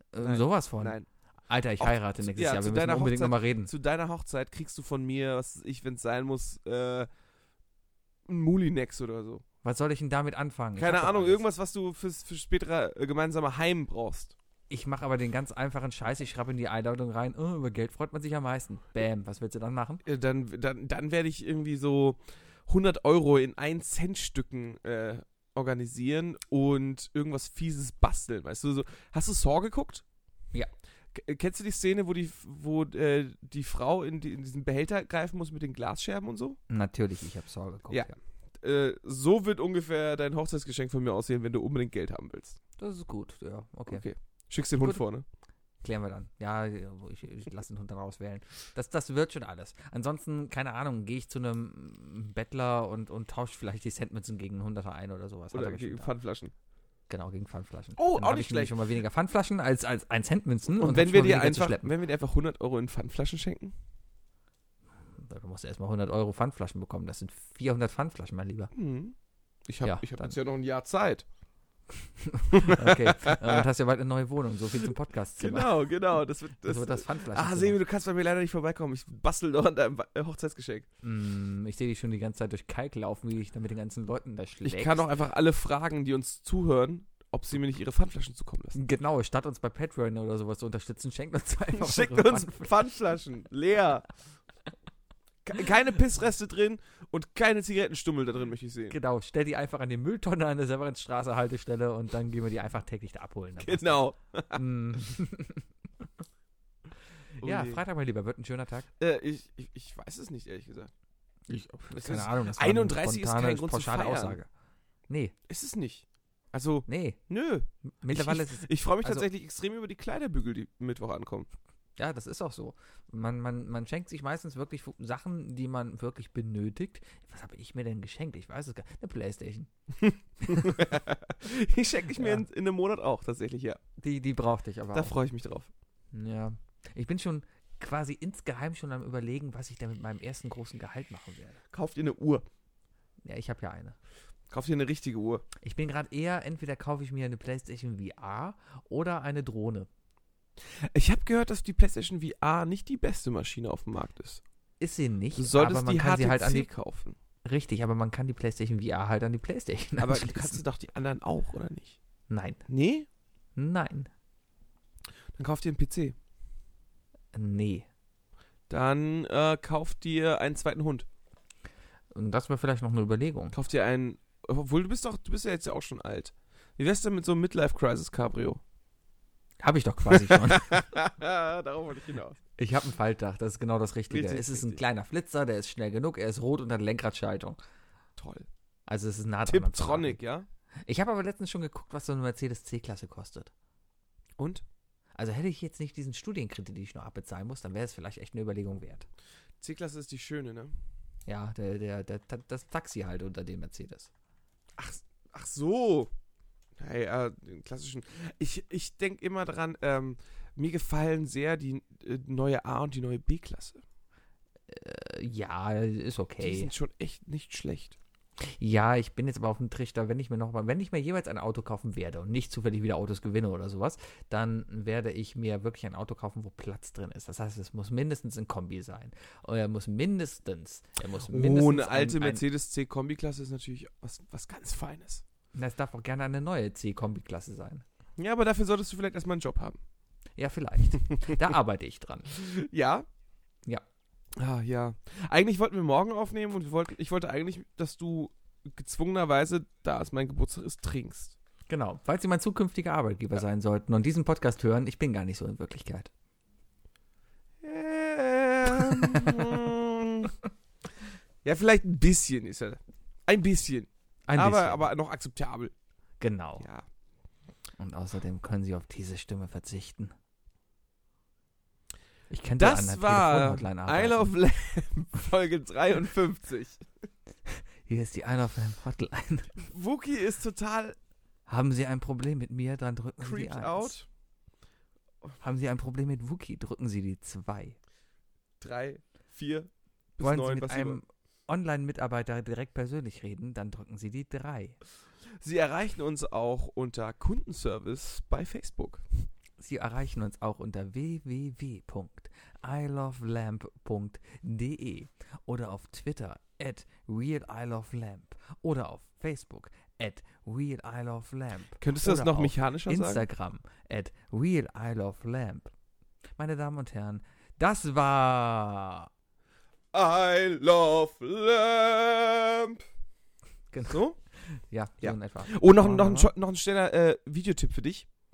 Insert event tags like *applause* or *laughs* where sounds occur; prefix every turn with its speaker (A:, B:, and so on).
A: Äh,
B: Nein.
A: Sowas von.
B: Nein.
A: Alter, ich
B: Auch
A: heirate
B: zu-
A: nächstes
B: ja,
A: Jahr.
B: zu
A: Wir müssen
B: deiner
A: unbedingt
B: Hochzeit-
A: nochmal reden.
B: Zu deiner Hochzeit kriegst du von mir, was weiß ich, wenn es sein muss, äh, ein Mulinex oder so.
A: Was soll ich denn damit anfangen? Ich hab
B: Keine
A: doch
B: Ahnung,
A: alles.
B: irgendwas, was du fürs, für spätere äh, gemeinsame Heim brauchst.
A: Ich mache aber den ganz einfachen Scheiß. Ich schreibe in die Einladung rein. Oh, über Geld freut man sich am meisten. Bäm. Was willst du dann machen?
B: Äh, Dann, dann, dann werde ich irgendwie so 100 Euro in 1 Cent Stücken äh, organisieren und irgendwas Fieses basteln. Weißt du, so, hast du Saw geguckt?
A: Ja.
B: K äh, kennst du die Szene, wo die, wo, äh, die Frau in, die, in diesen Behälter greifen muss mit den Glasscherben und so?
A: Natürlich, ich habe Sorge geguckt.
B: Ja. Äh, so wird ungefähr dein Hochzeitsgeschenk von mir aussehen, wenn du unbedingt Geld haben willst.
A: Das ist gut. Ja, okay.
B: Okay. Schickst den Hund
A: Gut.
B: vorne.
A: Klären wir dann. Ja, ich, ich lasse den Hund dann auswählen. Das, das wird schon alles. Ansonsten, keine Ahnung, gehe ich zu einem Bettler und, und tausche vielleicht die Centmünzen gegen einen Hunderter ein oder sowas. Hat er
B: Oder
A: bestimmt
B: Pfandflaschen.
A: da. genau, gegen Pfandflaschen.
B: Oh,
A: Dann
B: auch
A: hab
B: nicht
A: ich nämlich
B: schlecht.
A: schon mal weniger Pfandflaschen als, als 1 Cent Münzen.
B: Und,
A: hab
B: wenn
A: Hm, schon
B: wir
A: mal
B: dir
A: weniger zu
B: einfach,
A: schleppen.
B: wenn wir dir einfach 100 Euro in Pfandflaschen schenken?
A: Du musst erstmal 100 Euro Pfandflaschen bekommen. Das sind 400 Pfandflaschen, mein Lieber.
B: Hm. Ich habe
A: Ja,
B: ich hab
A: dann-
B: jetzt ja noch ein Jahr Zeit.
A: Okay. Äh, und hast ja bald eine neue Wohnung. So viel zum Podcastzimmer. *laughs*
B: Genau, genau. Das wird
A: Das wird
B: das,
A: Also das genau. Pfandflaschen.
B: Ah, Sebi, du kannst bei mir leider nicht vorbeikommen. Ich bastel noch an deinem Wa- äh, Hochzeitsgeschenk.
A: mm, ich sehe dich schon die ganze Zeit durch Kalk laufen, wie ich da mit den ganzen Leuten da schlägst.
B: Ich kann auch einfach alle fragen, die uns zuhören, ob sie mir nicht ihre Pfandflaschen zukommen
A: *laughs* *laughs*
B: lassen.
A: Genau, statt uns bei Patreon oder sowas zu unterstützen, schenkt uns einfach
B: *laughs* Schickt
A: eure
B: uns
A: Pfandflaschen.
B: Pfandflaschen, leer. Ke- Keine Pissreste drin und keine Zigarettenstummel da drin möchte ich sehen.
A: Genau, stell die einfach an die Mülltonne an der Severinstraße Haltestelle und dann gehen wir die einfach täglich da abholen. Dann passt
B: Genau.
A: das.
B: *laughs*
A: Mm.
B: Oh
A: ja,
B: je.
A: Freitag, mein Lieber, wird ein schöner Tag.
B: Äh, ich, ich, ich weiß es nicht, ehrlich gesagt.
A: Ich,
B: Das
A: keine
B: ist-
A: Ahnung, das
B: 31 ist kein Grund zu
A: pauschale
B: feiern.
A: Aussage. Nee,
B: Ist es nicht. Also,
A: nee.
B: nö.
A: M- Mittlerweile ist es,
B: Ich freue mich
A: Also-
B: tatsächlich extrem über die Kleiderbügel, die Mittwoch *laughs* ankommen.
A: ja, das ist auch so. Man, man, man schenkt sich meistens wirklich fu- Sachen, die man wirklich benötigt. Was habe ich mir denn geschenkt? Ich weiß es gar nicht. Eine Playstation.
B: die schenke ich mir
A: Ja.
B: in, in einem Monat auch tatsächlich, ja.
A: Die, die brauchte ich aber
B: Da
A: auch.
B: freue ich mich drauf.
A: Ja. Ich bin schon quasi insgeheim schon am überlegen, was ich da mit meinem ersten großen Gehalt machen werde.
B: Kauft ihr eine Uhr.
A: Ja, ich habe ja eine.
B: Kauft ihr eine richtige Uhr.
A: Ich bin gerade eher, entweder kaufe ich mir eine PlayStation VR oder eine Drohne.
B: Ich habe gehört, dass die PlayStation VR nicht die beste Maschine auf dem Markt ist.
A: Ist sie nicht,
B: Du solltest
A: aber man
B: die
A: kann
B: HTC
A: sie halt an die
B: kaufen.
A: richtig, aber man kann die PlayStation VR halt an die PlayStation
B: Aber
A: anschließen.
B: kannst du doch die anderen auch, oder nicht?
A: Nein,
B: Nee?
A: nein,
B: Dann kauft ihr einen PC.
A: nee.
B: Dann äh, kauft ihr einen zweiten Hund.
A: Und das wäre vielleicht noch eine Überlegung.
B: Kauft ihr einen. Obwohl, du bist doch, du bist ja jetzt ja auch schon alt. Wie wär's denn mit so einem Midlife-Crisis-Cabrio?
A: Habe ich doch quasi schon.
B: *laughs* Darauf wollte ich hinaus.
A: *laughs* Ich habe ein Faltdach, das ist genau das Richtige.
B: Richtig,
A: es ist ein
B: richtig.
A: kleiner Flitzer, der ist schnell genug, er ist rot und hat Lenkradschaltung.
B: Toll.
A: Also es ist nah dran am Ferrari.
B: Tiptronic, ja?
A: Ich habe aber letztens schon geguckt, was so eine Mercedes C-Klasse kostet.
B: Und?
A: Also hätte ich jetzt nicht diesen Studienkredit, den ich noch abbezahlen muss, dann wäre es vielleicht echt eine Überlegung wert.
B: C-Klasse ist die schöne, ne?
A: Ja, der, der, der, Ta- das Taxi halt unter dem Mercedes.
B: Ach so. Naja, den klassischen. Ich, ich denke immer dran, ähm, mir gefallen sehr die äh, neue A- und die neue B-Klasse.
A: Äh, ja, ist
B: Die
A: okay.
B: sind schon echt nicht schlecht.
A: Ja, ich bin jetzt aber auf dem Trichter, wenn ich mir nochmal, wenn ich mir jeweils ein Auto kaufen werde und nicht zufällig wieder Autos gewinne oder sowas, dann werde ich mir wirklich ein Auto kaufen, wo Platz drin ist. Das heißt, es muss mindestens ein Kombi sein. Und er muss mindestens, er muss mindestens
B: Oh, eine alte
A: ein, ein,
B: Mercedes C-Kombi-Klasse ist natürlich was, was ganz Feines.
A: Das darf auch gerne eine neue C-Kombi-Klasse sein.
B: Ja, aber dafür solltest du vielleicht erstmal einen Job haben.
A: Ja, vielleicht.
B: *laughs*
A: da arbeite ich dran.
B: Ja?
A: Ja.
B: Ah, ja. Eigentlich wollten wir morgen aufnehmen und wir wollten, ich wollte eigentlich, dass du gezwungenerweise, da es mein Geburtstag
A: *laughs*
B: ist, trinkst.
A: Genau. Falls Sie mein zukünftiger Arbeitgeber sein sollten und diesen Podcast hören, ich bin gar nicht so in Wirklichkeit.
B: Ähm, ja, vielleicht ein bisschen ist er. Ein bisschen.
A: Ein
B: aber,
A: bisschen.
B: aber noch akzeptabel.
A: Genau.
B: Ja.
A: Und außerdem können Sie auf diese Stimme verzichten. Ich könnte an
B: Das
A: der
B: war
A: Telefonhotline arbeiten.
B: Isle of Lamb *laughs* Folge 53.
A: Hier ist die Isle of Lamb Hotline. *laughs*
B: Wookie ist total
A: Haben Sie ein Problem mit mir, dann drücken Sie die
B: creeped
A: 1.
B: out.
A: Haben Sie ein Problem mit Wookie, drücken Sie die 2.
B: Drei, vier, bis
A: Wollen Sie
B: neun,
A: mit
B: was immer.
A: einem Online-Mitarbeiter direkt persönlich reden, dann drücken Sie die 3.
B: Sie erreichen uns auch unter Kundenservice bei Facebook.
A: Sie erreichen uns auch unter www.ilovelamp.de E oder auf Twitter at realilovelamp oder auf Facebook at realilovelamp,
B: Könntest du das
A: Oder
B: noch
A: auf
B: mechanischer sagen?
A: Instagram at realilovelamp. Meine Damen und Herren, das war...
B: I love Lamp.
A: Genau.
B: So?
A: Ja,
B: Ja.
A: so in etwa.
B: Oh, noch,
A: Machen
B: ein- noch,
A: wir
B: ein,
A: mal.
B: Scho- noch ein schneller äh, Videotipp für dich.